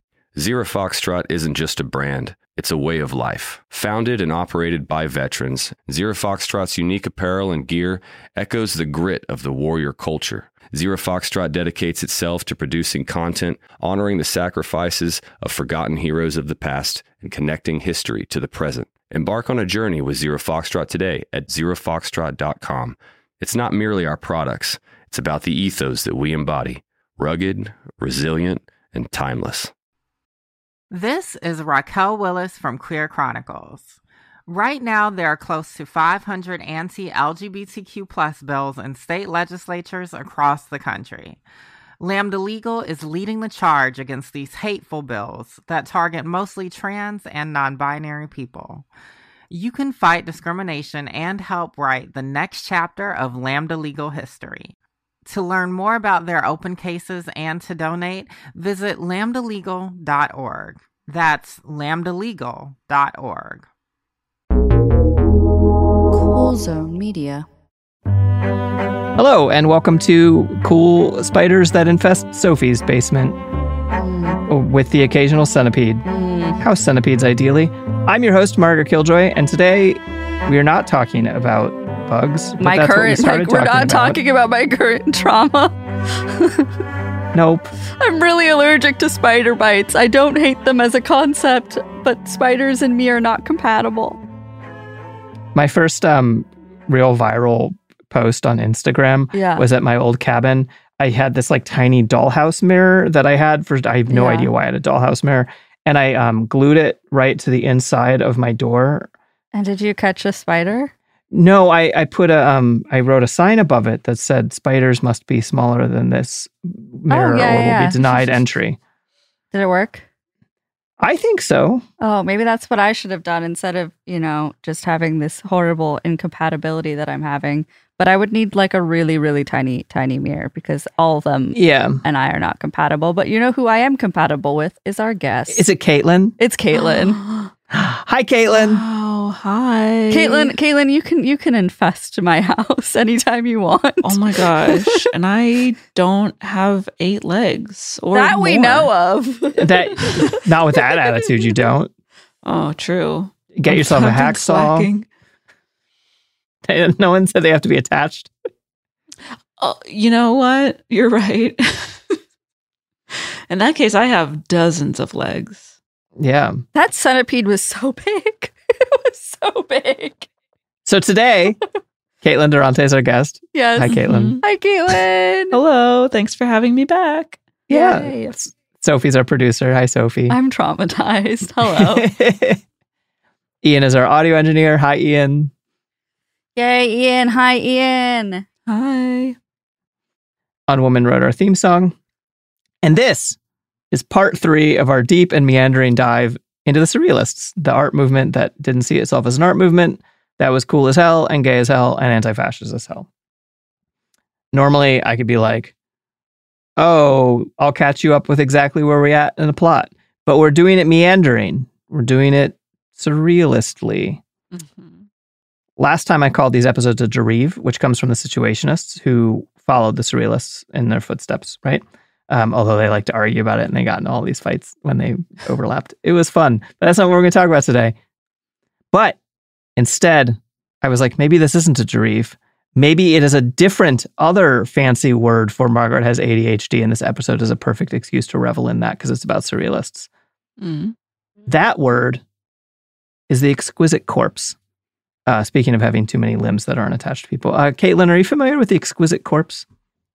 Zero Foxtrot isn't just a brand, it's a way of life. Founded and operated by veterans, Zero Foxtrot's unique apparel and gear echoes the grit of the warrior culture. Zero Foxtrot dedicates itself to producing content, honoring the sacrifices of forgotten heroes of the past, and connecting history to the present. Embark on a journey with Zero Foxtrot today at zerofoxtrot.com. It's not merely our products, it's about the ethos that we embody rugged, resilient, and timeless. This is Raquel Willis from Queer Chronicles. Right now, there are close to 500 anti LGBTQ plus bills in state legislatures across the country. Lambda Legal is leading the charge against these hateful bills that target mostly trans and non binary people. You can fight discrimination and help write the next chapter of Lambda Legal history. To learn more about their open cases and to donate, visit lambdalegal.org. That's lambdalegal.org. Cool Zone Media. Hello, and welcome to Cool Spiders That Infest Sophie's Basement Mm, with the occasional centipede. mm. House centipedes, ideally. I'm your host, Margaret Killjoy, and today we are not talking about bugs. but My that's what we current, like, we're not about. talking about my current trauma. Nope. I'm really allergic to spider bites. I don't hate them as a concept, but spiders and me are not compatible. My first um, real viral post on Instagram Yeah. was at my old cabin. I had this like tiny dollhouse mirror that I had for I have no Yeah. idea why I had a dollhouse mirror. And I um, glued it right to the inside of my door. And did you catch a spider? No, I, I put a um I wrote a sign above it that said spiders must be smaller than this mirror Oh, yeah, or will yeah. be denied entry. Did it work? I think so. Oh, maybe that's what I should have done instead of, you know, just having this horrible incompatibility that I'm having. But I would need like a really, really tiny, tiny mirror because all of them Yeah. and I are not compatible. But you know who I am compatible with is our guest. Is it Caitlin? It's Caitlin. Hi, Caitlin. Oh, hi. Caitlin, Caitlin, you can you can infest my house anytime you want. Oh my gosh. and I don't have eight legs or that we know of. That not with that attitude, you don't. Oh, true. Get I've- yourself a I've been hacksaw. slacking. No one said they have to be attached. Oh, you know what? You're right. In that case, I have dozens of legs. Yeah. that centipede was so big. it was so big. So today, Caitlin Durante is our guest. Yes. Hi, Caitlin. Mm-hmm. Hi, Caitlin. Hello. Thanks for having me back. Yeah. Yay. Sophie's our producer. Hi, Sophie. I'm traumatized. Hello. Ian is our audio engineer. Hi, Ian. Yay, Ian. Hi, Ian. Hi. Unwoman wrote our theme song. And this is part three of our deep and meandering dive into the Surrealists, the art movement that didn't see itself as an art movement, that was cool as hell and gay as hell and anti fascist as hell. Normally, I could be like, oh, I'll catch you up with exactly where we're at in the plot. But we're doing it meandering, we're doing it surrealistly. Mm-hmm. Last time I called these episodes a derive, which comes from the Situationists who followed the Surrealists in their footsteps, right? Um, although they like to argue about it and they got in all these fights when they overlapped. It was fun, but that's not what we're going to talk about today. But instead, I was like, maybe this isn't a derive. Maybe it is a different, other fancy word for Margaret has ADHD, and this episode is a perfect excuse to revel in that because it's about surrealists. Mm. That word is the exquisite corpse. Uh, speaking of having too many limbs that aren't attached to people, uh, Caitlin, are you familiar with the exquisite corpse?